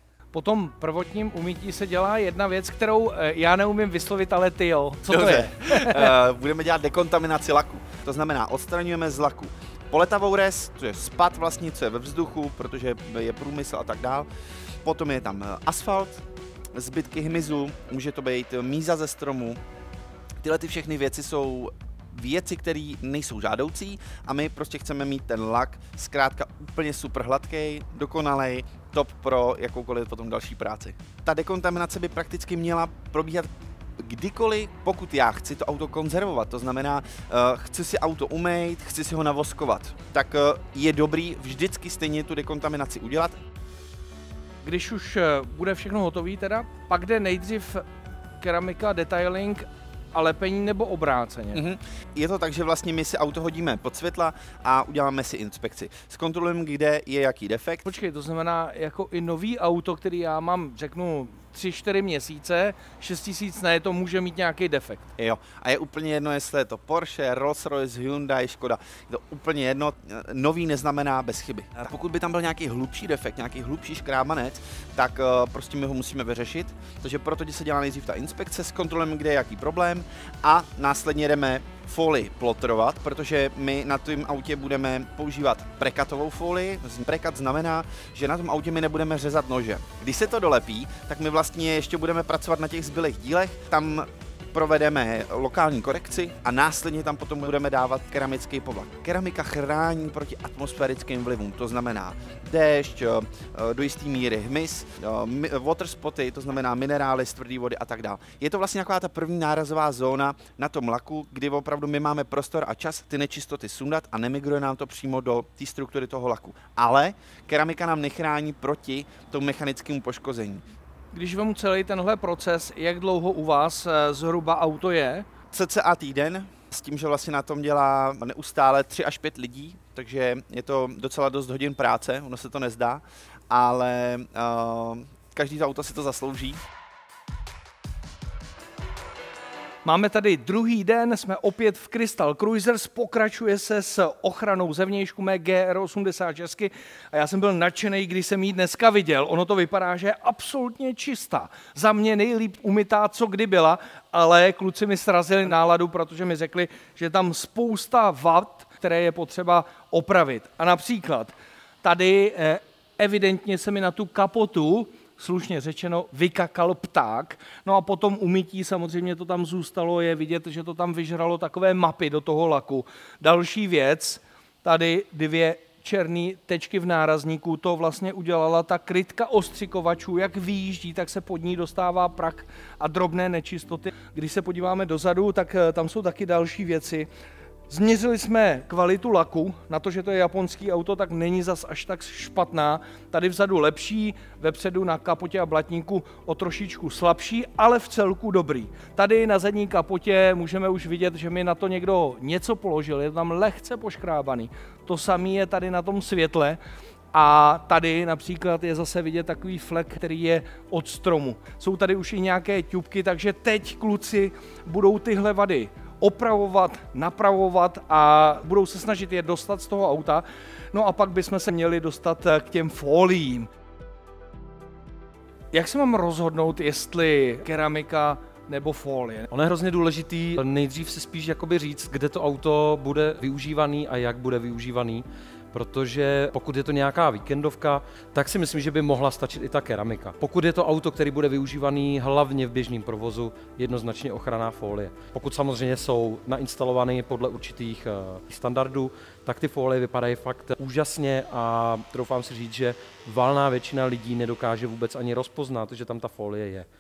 Po tom prvotním umítí se dělá jedna věc, kterou eh, já neumím vyslovit, ale ty jo. Co Dobře. to je? Eh, budeme dělat dekontaminaci laku. To znamená, odstraňujeme z laku poletavou res, to je spad vlastně, co je ve vzduchu, protože je průmysl a tak dál. Potom je tam eh, asfalt, zbytky hmyzu, může to být míza ze stromu. Tyhle ty všechny věci jsou věci, které nejsou žádoucí a my prostě chceme mít ten lak zkrátka úplně super hladký, dokonalej, top pro jakoukoliv potom další práci. Ta dekontaminace by prakticky měla probíhat kdykoliv, pokud já chci to auto konzervovat, to znamená, uh, chci si auto umýt, chci si ho navoskovat, tak uh, je dobrý vždycky stejně tu dekontaminaci udělat. Když už eh, bude všechno hotové teda, pak jde nejdřív keramika, detailing a lepení nebo obráceně. Mm-hmm. Je to tak, že vlastně my si auto hodíme pod světla a uděláme si inspekci. Zkontrolujeme, kde je jaký defekt. Počkej, to znamená jako i nový auto, který já mám, řeknu, 3-4 měsíce, 6 tisíc na je to může mít nějaký defekt. Jo, a je úplně jedno, jestli je to Porsche, Rolls-Royce, Hyundai, Škoda. Je to úplně jedno, nový neznamená bez chyby. A pokud by tam byl nějaký hlubší defekt, nějaký hlubší škrábanec, tak uh, prostě my ho musíme vyřešit. Takže proto se dělá nejdřív ta inspekce, zkontrolujeme, kde je jaký problém a následně jdeme folii plotrovat, protože my na tom autě budeme používat prekatovou folii. Prekat znamená, že na tom autě my nebudeme řezat nože. Když se to dolepí, tak my vlastně ještě budeme pracovat na těch zbylých dílech. Tam provedeme lokální korekci a následně tam potom budeme dávat keramický povlak. Keramika chrání proti atmosférickým vlivům, to znamená déšť, eh, do jisté míry hmyz, eh, water spoty, to znamená minerály z tvrdé vody a tak dále. Je to vlastně taková ta první nárazová zóna na tom laku, kdy opravdu my máme prostor a čas ty nečistoty sundat a nemigruje nám to přímo do té struktury toho laku. Ale keramika nám nechrání proti tomu mechanickému poškození. Když vám celý tenhle proces, jak dlouho u vás eh, zhruba auto je? CCA týden, s tím, že vlastně na tom dělá neustále 3 až 5 lidí, takže je to docela dost hodin práce, ono se to nezdá, ale uh, každý to auto si to zaslouží. Máme tady druhý den, jsme opět v Crystal Cruisers, pokračuje se s ochranou zevnějšku mé GR86 a já jsem byl nadšený, když jsem ji dneska viděl. Ono to vypadá, že je absolutně čistá. Za mě nejlíp umytá, co kdy byla, ale kluci mi srazili náladu, protože mi řekli, že tam spousta vad, které je potřeba opravit. A například tady eh, evidentně se mi na tu kapotu slušně řečeno, vykakal pták. No a potom umytí samozřejmě to tam zůstalo, je vidět, že to tam vyžralo takové mapy do toho laku. Další věc, tady dvě černé tečky v nárazníku, to vlastně udělala ta krytka ostřikovačů, jak vyjíždí, tak se pod ní dostává prak a drobné nečistoty. Když se podíváme dozadu, tak eh, tam jsou taky další věci. Změřili jsme kvalitu laku, na to, že to je japonský auto, tak není zas až tak špatná. Tady vzadu lepší, vepředu na kapotě a blatníku o trošičku slabší, ale v celku dobrý. Tady na zadní kapotě můžeme už vidět, že mi na to někdo něco položil, je tam lehce poškrábaný. To samé je tady na tom světle, a tady například je zase vidět takový flek, který je od stromu. Jsou tady už i nějaké ťupky, takže teď kluci budou tyhle vady opravovat, napravovat a budou se snažit je dostat z toho auta. No a pak bychom se měli dostat k těm foliím. Jak se mám rozhodnout, jestli keramika nebo folie? Ono je hrozně důležitý nejdřív si spíš jakoby říct, kde to auto bude využívaný a jak bude využívaný protože pokud je to nějaká víkendovka, tak si myslím, že by mohla stačit i ta keramika. Pokud je to auto, který bude využívaný hlavně v běžném provozu, jednoznačně ochranná folie. Pokud samozřejmě jsou nainstalované podle určitých eh, standardů, tak ty folie vypadají fakt úžasně a troufám si říct, že valná většina lidí nedokáže vůbec ani rozpoznat, že tam ta folie je.